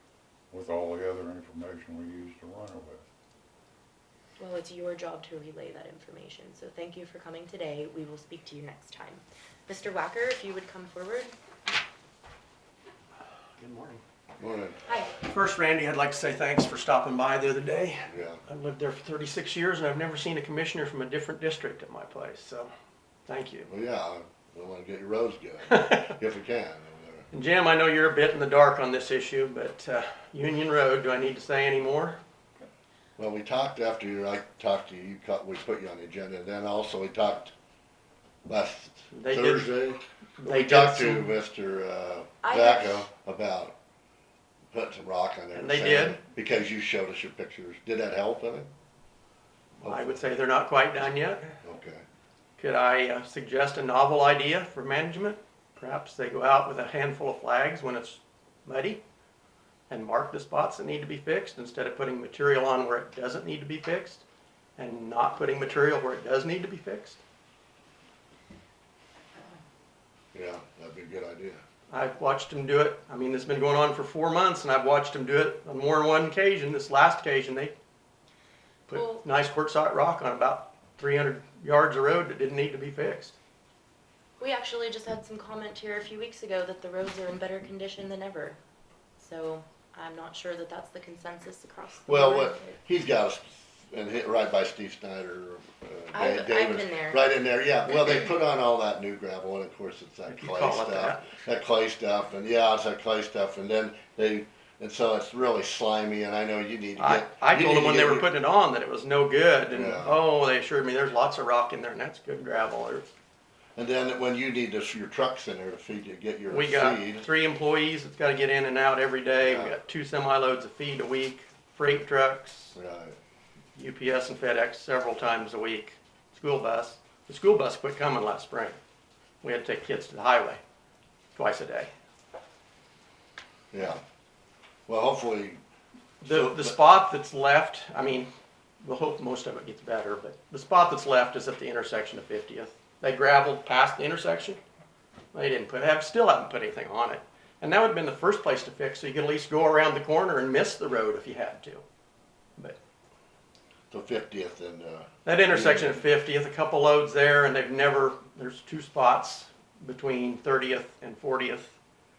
with all the other information we use to run it with. Well, it's your job to relay that information, so thank you for coming today. We will speak to you next time. Mr. Wacker, if you would come forward. Good morning. Morning, Hi. First, Randy, I'd like to say thanks for stopping by the other day. yeah. I've lived there for 36 years and I've never seen a commissioner from a different district at my place, so thank you. Well, yeah, we wanna get your roads going, if we can. over there. And Jim, I know you're a bit in the dark on this issue, but uh, Union Road, do I need to say any more? Well, we talked after you, I talked to you, you cut, we put you on the agenda, and then also we talked last They did- Thursday. They We did talked to some- Mr. uh, I Vacca about putting some rock on there. And they saying- did? Because you showed us your pictures. Did that help any? I would say they're not quite done yet. Okay. Could I uh, suggest a novel idea for management? Perhaps they go out with a handful of flags when it's muddy and mark the spots that need to be fixed instead of putting material on where it doesn't need to be fixed and not putting material where it does need to be fixed. Yeah, that'd be a good idea. I've watched them do it. I mean, this has been going on for four months and I've watched them do it on more than one occasion. This last occasion, they Well- put nice quartzite rock on about 300 yards of road that didn't need to be fixed. We actually just had some comment here a few weeks ago that the roads are in better condition than ever. So I'm not sure that that's the consensus across the Well, board. what, he's got us, and hit right by Steve Snyder, uh, I've- Da- I've Davis. been there. Right in there, yeah. Well, they put on all that new gravel, and of course, it's that If you clay call it stuff. That clay stuff, and yeah, it's that clay stuff, and then they, and so it's really slimy, and I know you need to I, get. I you told need them to when get they were your- putting it on that it was no good, and Yeah. oh, they assured me there's lots of rock in there, and that's good gravel. Or- And then when you need this, your trucks in there to feed, to get your We got feed. three employees that's got to get in and out every day. We Yeah. got two semi loads of feed a week, freight trucks, Right. UPS and FedEx several times a week, school bus. The school bus quit coming last spring. We had to take kids to the highway twice a day. Yeah. Well, hopefully, The, the spot that's left, I mean, we'll hope most of it gets better, but the spot that's left is at the intersection of 50th. They gravelled past the intersection. They didn't put, have, still haven't put anything on it. And that would have been the first place to fix, so you could at least go around the corner and miss the road if you had to. But the fiftieth and, uh, that intersection of 50th, a couple loads there, and they've never, there's two spots between 30th and 40th